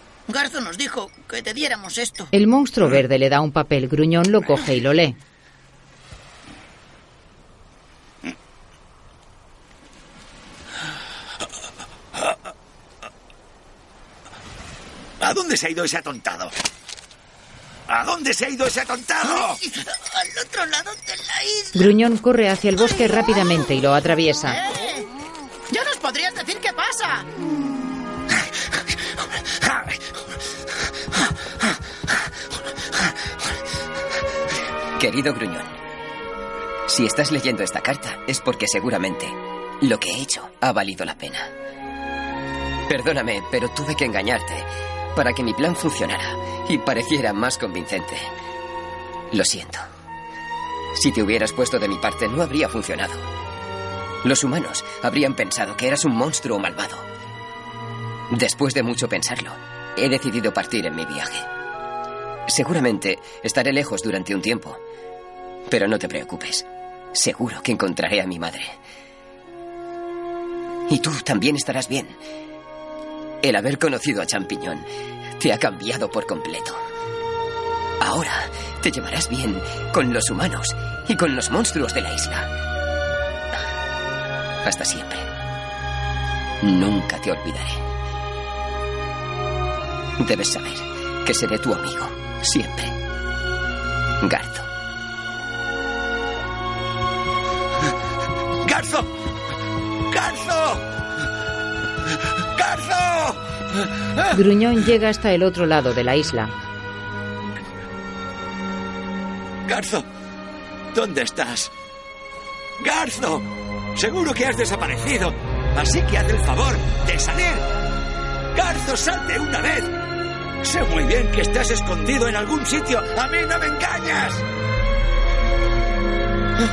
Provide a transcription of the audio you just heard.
Garzo nos dijo que te diéramos esto. El monstruo verde le da un papel, Gruñón lo coge y lo lee. ¿A dónde se ha ido ese atontado? ¿A dónde se ha ido ese atontado? Al otro lado de la isla. Gruñón corre hacia el bosque rápidamente y lo atraviesa. ¡Eh! ¿Ya nos podrías decir qué pasa? Querido Gruñón, si estás leyendo esta carta es porque seguramente lo que he hecho ha valido la pena. Perdóname, pero tuve que engañarte para que mi plan funcionara y pareciera más convincente. Lo siento. Si te hubieras puesto de mi parte no habría funcionado. Los humanos habrían pensado que eras un monstruo malvado. Después de mucho pensarlo, he decidido partir en mi viaje. Seguramente estaré lejos durante un tiempo, pero no te preocupes. Seguro que encontraré a mi madre. Y tú también estarás bien. El haber conocido a Champiñón te ha cambiado por completo. Ahora te llevarás bien con los humanos y con los monstruos de la isla. Hasta siempre. Nunca te olvidaré. Debes saber que seré tu amigo, siempre. Garzo. ¡Garzo! ¡Garzo! ¡Garzo! Gruñón llega hasta el otro lado de la isla. Garzo, ¿dónde estás? Garzo, seguro que has desaparecido, así que haz el favor de salir. Garzo, sal de una vez. Sé muy bien que estás escondido en algún sitio. A mí no me engañas.